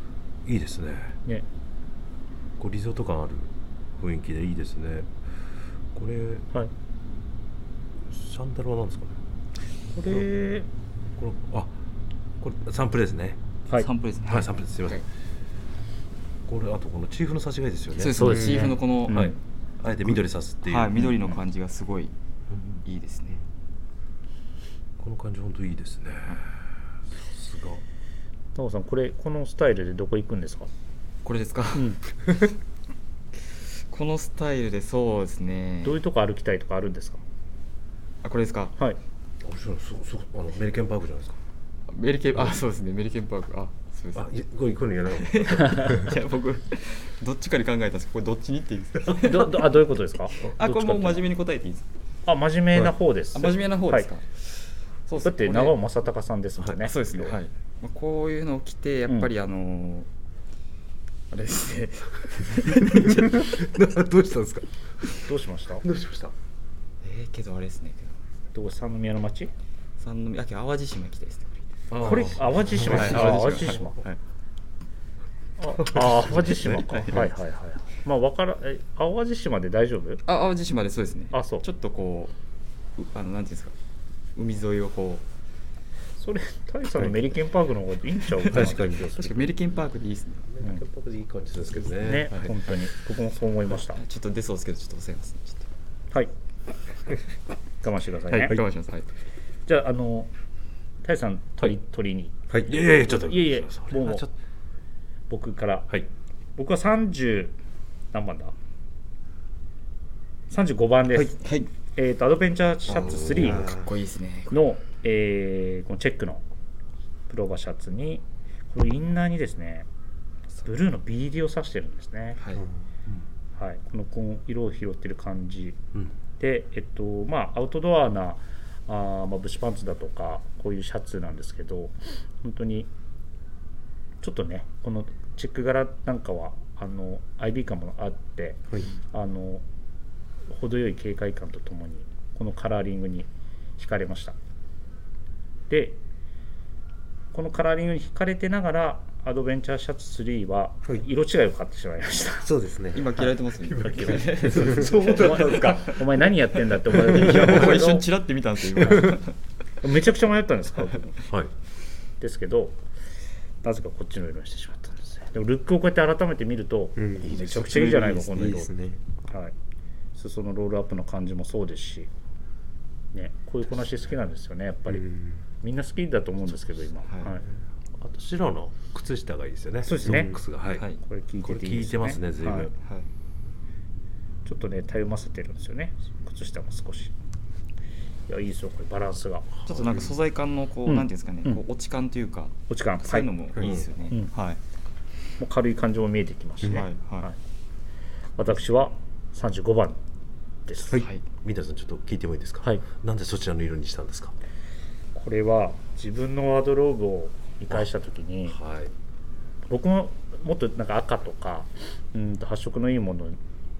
いいですねねこうリゾート感ある雰囲気でいいですねこれはいサンダルは何ですかねこれこれあこれサンプルですねはいサンプルですね、はいサンプルですすいませんはこれあとこのチーフの差し替えですよねそうですそうねですねチーフのこの、うんはいあえて緑さすっていう、はい、緑の感じがすごいうんいいですね。この感じ本当いいですねさすが長尾さんこれこのスタイルでどこ行くんですかこれですか、このスタイルでそうですねどういうとこ歩きたいとかあるんですかあこれですかはい 面白いそうそうあのメリケンパークじゃないですかメリケンあそうですねメリケンパークあそうですあいこれこれやらなかっ たいや僕どっちかに考えたんですけどこれどっちにっていいです かどどあどういうことですかあこれもう真面目目に答えていいですあ真面目な方です、あ真面目な方ですか、はいそうっすだってこれ長尾正隆さんですもんね、あそうですねはいまあこういうのを着てやっぱりあのーあれですね どうしたんですかどうしましたどうしましたえー、けどあれですねけどどこ三宮の町三宮あけど淡路島行きたいですねこれ淡路島ですあ淡路島はいあ淡路島かはいはいはいまあわからえ淡路島で大丈夫あ淡路島でそうですねあそうちょっとこううあのなんていうんですか海沿いをこうそれ大佐のメリケンパークの方がいいんちゃうかな確かに確かメリケンパークでいいですねなんかやっぱりいい感じですけどねね、はい本当に僕もそう思いましたちょっと出そうですけどちょっと抑えますねちょっはい我慢してくださといはいね、我慢しますはいじゃああの大佐鳥鳥にはいいやいやいやちょっといえいえそれもうはちょっと僕からはい僕は30何番だ35番です、はいえー、とアドベンチャーシャツ3かっこいいですねの、えーこのチェックのプローバーシャツにこのインナーにですねブルーのビーディを刺してるんですね、はいはい、このこの色を拾ってる感じうんで、えっとまあ、アウトドアなあー、まあ、ブシパンツだとかこういうシャツなんですけど本当にちょっとねこのチェック柄なんかはあの IB 感もあってはいあの程よい警戒感とともにこのカラーリングに惹かれましたでこのカラーリングに惹かれてながらアドベンチャーシャツ3ははい色違いを買ってしまいましたそうですね今切られてますね そうだったんですかお前何やってんだって思われてる僕は一瞬チラって見たんですよ 今めちゃくちゃ迷ったんです買う時にはいですけどなぜかこっちの色にしてしまったんですねでもルックをこうやって改めて見ると、うんめちゃくちゃいいじゃないのこの色いいですねはい、裾のロールアップの感じもそうですし、ね、こういうこなし好きなんですよねやっぱり、うんみんな好きだと思うんですけど今、はいいあと白の靴下がいいですよねそうですねソックスがはい、はいこれ聞いこてれていい聞でいすてますね随分、はいはいちょっとねたゆませてるんですよね靴下も少しいやいいですよこれバランスがちょっとなんか素材感のこう、うんなんていうんですかね、うんこう落ち感というか、お時間そういうのももいいですよね。うんはい。う軽い感じも見えてきますしね、はいはい私は35番です、はいみなさんちょっと聞いてもいいですか、はいなんでそちらの色にしたんですかこれは自分のワードローブを見返した時に、はい僕ももっとなんか赤とかうんと発色のいいもの